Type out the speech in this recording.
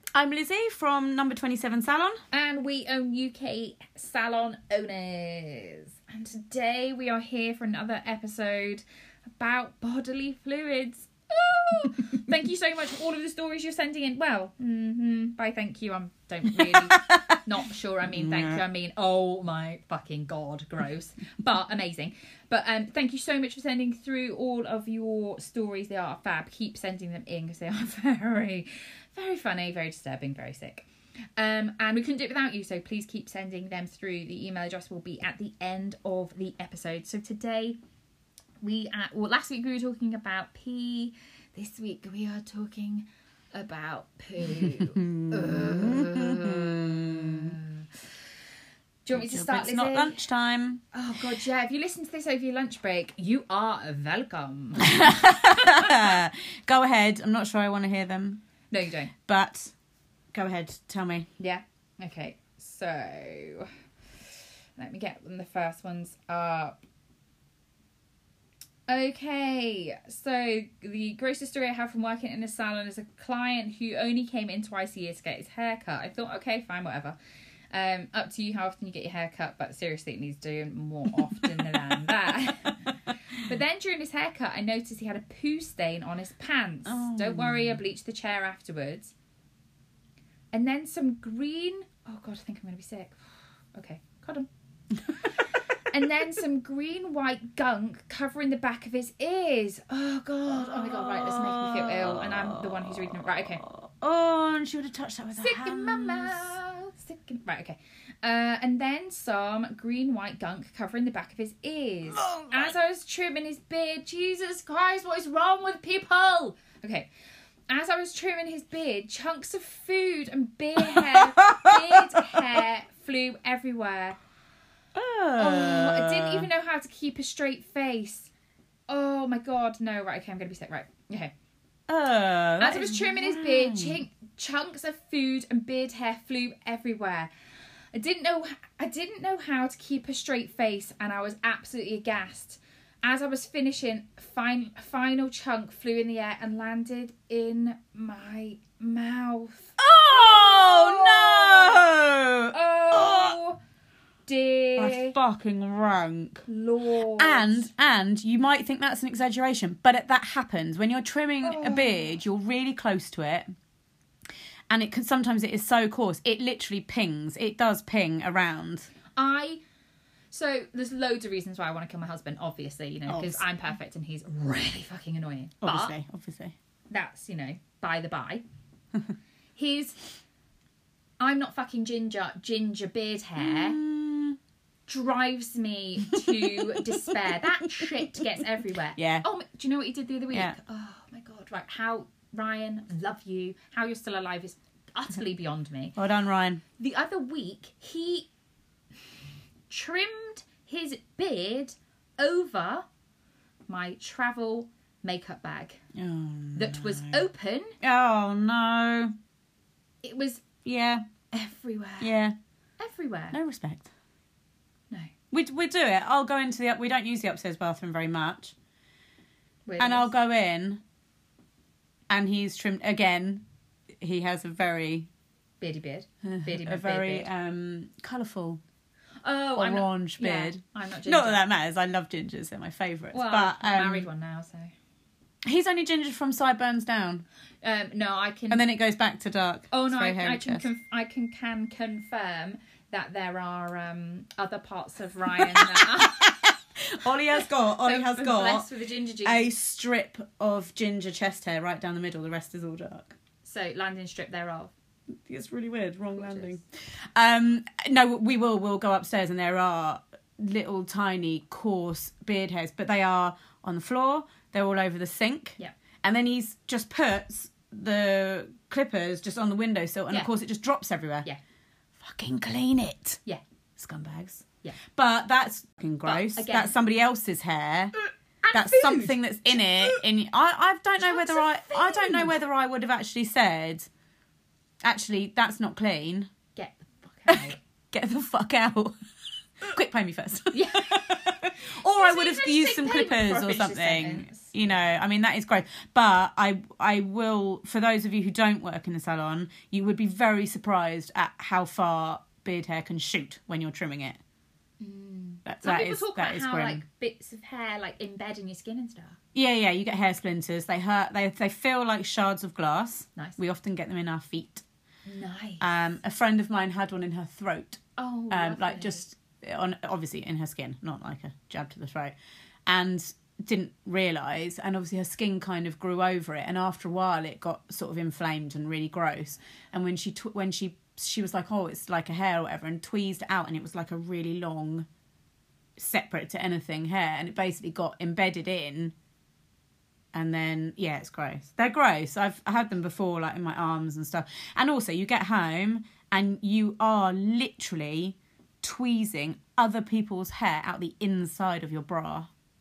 I'm Lizzie from number 27 Salon. and we own UK Salon Owners. And today we are here for another episode about bodily fluids. Ooh! thank you so much for all of the stories you're sending in. Well, hmm by thank you, I am don't really, not sure I mean thank you. I mean, oh my fucking god, gross, but amazing. But um, thank you so much for sending through all of your stories. They are fab. Keep sending them in because they are very, very funny, very disturbing, very sick. Um, and we couldn't do it without you, so please keep sending them through. The email address will be at the end of the episode. So today we uh, well last week we were talking about pee this week we are talking about poo Ugh. do you want me to start it's not Lizzie? lunchtime. oh god yeah if you listen to this over your lunch break you are welcome Go ahead. I'm not sure I want to hear them, no you don't but go ahead. Tell me. yeah okay so let me get them the first ones up Okay, so the grossest story I have from working in a salon is a client who only came in twice a year to get his hair cut. I thought, okay, fine, whatever. Um, up to you how often you get your hair cut, but seriously, it needs doing more often than that. but then during his haircut, I noticed he had a poo stain on his pants. Don't worry, I bleached the chair afterwards. And then some green. Oh god, I think I'm gonna be sick. Okay, got him and then some green white gunk covering the back of his ears. Oh god! Oh my god! Right, this makes me feel ill, and I'm the one who's reading it. Right, okay. Oh, and she would have touched that with her Sick in hands. my mouth. Sick in... Right, okay. Uh, and then some green white gunk covering the back of his ears. As I was trimming his beard, Jesus Christ, what is wrong with people? Okay. As I was trimming his beard, chunks of food and beard hair, beard hair flew everywhere. Oh, I didn't even know how to keep a straight face. Oh my god, no, right, okay, I'm gonna be sick, right, okay. Oh, As I was trimming his beard, chink, chunks of food and beard hair flew everywhere. I didn't know I didn't know how to keep a straight face and I was absolutely aghast. As I was finishing, fine, final chunk flew in the air and landed in my mouth. oh, no! Oh, That's dear fucking rank. lord. And and you might think that's an exaggeration, but it, that happens when you're trimming a beard. You're really close to it, and it can sometimes it is so coarse. It literally pings. It does ping around. I so there's loads of reasons why I want to kill my husband. Obviously, you know, because Obviously. I'm perfect and he's really fucking annoying. But Obviously, obviously. that's you know by the by. His I'm not fucking ginger ginger beard hair. Mm. Drives me to despair. That shit gets everywhere. Yeah. Oh, my- do you know what he did the other week? Yeah. Oh my god! Right, how Ryan, love you. How you're still alive is utterly beyond me Well done, Ryan. the other week he trimmed his beard over my travel makeup bag Oh, that was open oh no. it was Yeah, everywhere yeah. everywhere No respect. no We we do it. I'll go into the up. We don't use the upstairs bathroom very much. Weird. and I'll go in, and he's trimmed again. He has a very, beardy beard beardy a beard, very beard. um, colourful oh I'm not, orange yeah, beard. i'm not ginger Not that that matters. I love gingers; they're my favourites. well but i'm um, married one now so he's only ginger from sideburns down, um no i can and then it goes back to dark. Oh It's no, very I, hairy I can chest. conf- I can can confirm that there are um, other parts of Ryan that Ollie has got. Ollie has been got blessed with a ginger juice. a strip of ginger chest hair right down the middle. The rest is all dark. So landing strip thereof. It's really weird. Wrong Gorgeous. landing. Um, no, we will. We'll go upstairs, and there are little tiny coarse beard hairs, but they are on the floor. They're all over the sink. Yeah. And then he's just puts the clippers just on the windowsill, and Yeah. of course it just drops everywhere. Yeah. Fucking clean it, Yeah. scumbags. Yeah. But that's fucking gross. again- Mm, that's somebody else's hair. That's food. something that's in it. In I, I don't know Chunks whether I, of I don't know food. whether I would have actually said, actually that's not clean. Get the okay. Get the fuck out. Quick, pay me first. Yeah. or I So would you have just take used some payment for clippers a or finished something. sentence. You know, I mean that is great. But I I will for those of you who don't work in the salon, you would be very surprised at how far beard hair can shoot when you're trimming it. That, Mm. Some that people is talk that about is how grim. like bits of hair like embed in your skin and stuff. Yeah, yeah, you get hair splinters. They hurt. They they feel like shards of glass. Nice. We often get them in our feet. Nice. Um, a friend of mine had one in her throat. oh, um, lovely. like just on obviously in her skin, not like a jab to the throat, and didn't realise. And obviously her skin kind of grew over it, and after a while it got sort of inflamed and really gross. And when she tw- when she she was like, oh, it's like a hair or whatever, and tweezed it out, and it was like a really long, separate to anything hair, and it basically got embedded in. And then yeah, it's gross. They're gross. I've I had them before, like in my arms and stuff. And also, you get home and you are literally tweezing other people's hair out the inside of your bra.